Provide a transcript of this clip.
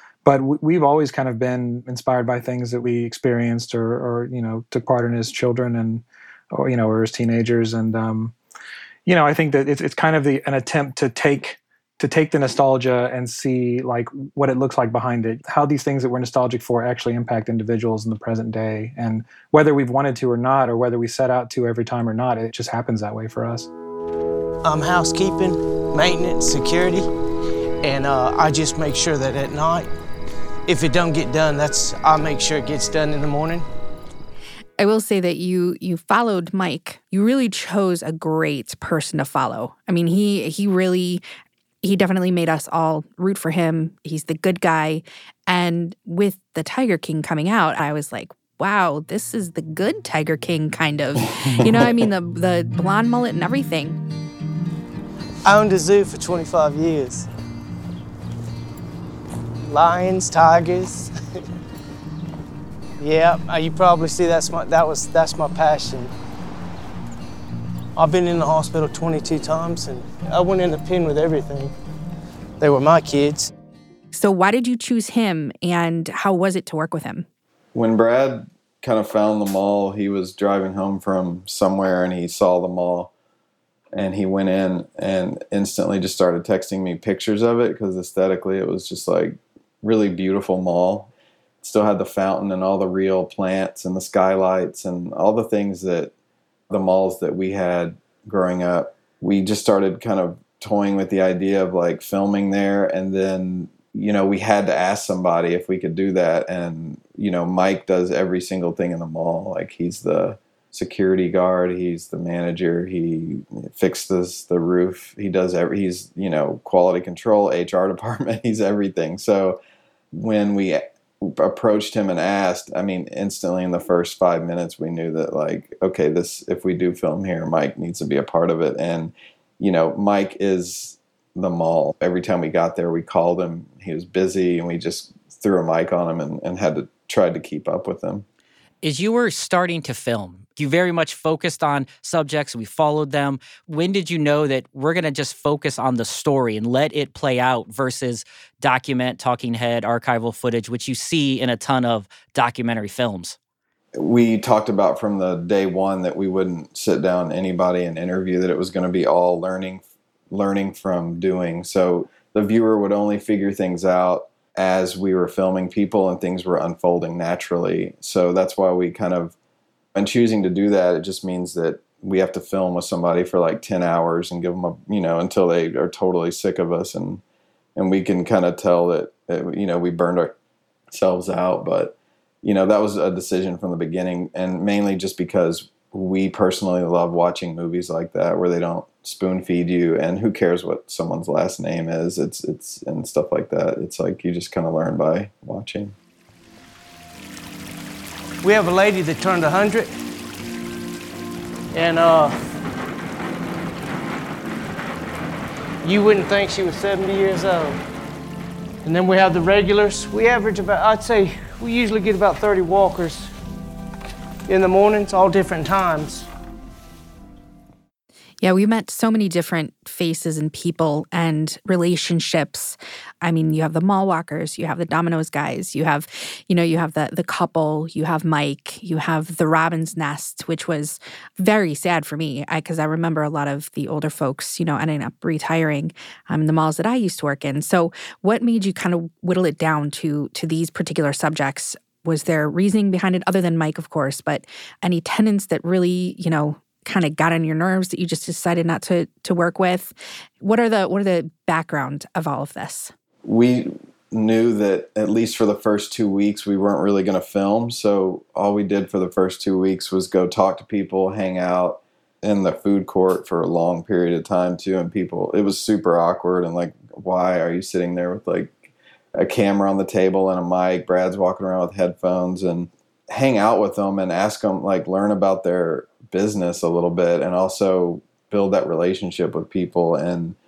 but we've always kind of been inspired by things that we experienced or, or you know took part in as children and or you know or as teenagers. And um, you know, I think that it's it's kind of the an attempt to take to take the nostalgia and see like what it looks like behind it how these things that we're nostalgic for actually impact individuals in the present day and whether we've wanted to or not or whether we set out to every time or not it just happens that way for us um, housekeeping maintenance security and uh, i just make sure that at night if it don't get done that's i make sure it gets done in the morning I will say that you you followed Mike. You really chose a great person to follow. I mean, he he really he definitely made us all root for him. He's the good guy. And with the Tiger King coming out, I was like, wow, this is the good Tiger King kind of. You know, I mean the the blonde mullet and everything. I owned a zoo for 25 years. Lions, tigers. yeah, you probably see that's my that was that's my passion. I've been in the hospital 22 times and I went in the pen with everything. They were my kids. So why did you choose him and how was it to work with him? When Brad kind of found the mall, he was driving home from somewhere and he saw the mall and he went in and instantly just started texting me pictures of it because aesthetically it was just like really beautiful mall. still had the fountain and all the real plants and the skylights and all the things that the malls that we had growing up. We just started kind of toying with the idea of like filming there. And then you know we had to ask somebody if we could do that. And you know Mike does every single thing in the mall. Like he's the security guard. He's the manager. He fixes the roof. He does every he's you know quality control hr department. He's everything. So when we approached him and asked i mean instantly in the first five minutes we knew that like okay this if we do film here mike needs to be a part of it. And you know mike is the mall. Every time we got there we called him. He was busy and we just threw a mic on him and, and had to try to keep up with him. As you were starting to film you very much focused on subjects we followed them. When did you know that we're going to just focus on the story and let it play out versus document talking head archival footage which you see in a ton of documentary films? We talked about from the day one that we wouldn't sit down anybody and interview that it was going to be all learning learning from doing. So the viewer would only figure things out as we were filming people and things were unfolding naturally. So that's why we kind of and choosing to do that, it just means that we have to film with somebody for like 10 hours and give them a, you know, until they are totally sick of us. And, and we can kind of tell that, that, you know, we burned ourselves out. But, you know, that was a decision from the beginning. And mainly just because we personally love watching movies like that where they don't spoon feed you and who cares what someone's last name is. It's, it's, and stuff like that. It's like you just kind of learn by watching. We have a lady that turned 100. And uh, you wouldn't think she was 70 years old. And then we have the regulars. We average about, I'd say, we usually get about 30 walkers in the mornings, all different times. Yeah, we met so many different faces and people and relationships. I mean, you have the mall walkers, you have the Domino's guys, you have, you know, you have the the couple, you have Mike, you have the Robin's Nest, which was very sad for me because I, I, remember a lot of the older folks, you know, ending up retiring um, in the malls that I used to work in. So, what made you kind of whittle it down to to these particular subjects? Was there reasoning behind it other than Mike, of course, but any tenants that really, you know, kind of got on your nerves that you just decided not to to work with? What are the what are the background of all of this? We knew that at least for the first two weeks we weren't really going to film, so all we did for the first two weeks was go talk to people, hang out in the food court for a long period of time too, and people it was super awkward and like, why are you sitting there with like a camera on the table and a mic? Brad's walking around with headphones and hang out with them and ask them like learn about their business a little bit and also build that relationship with people and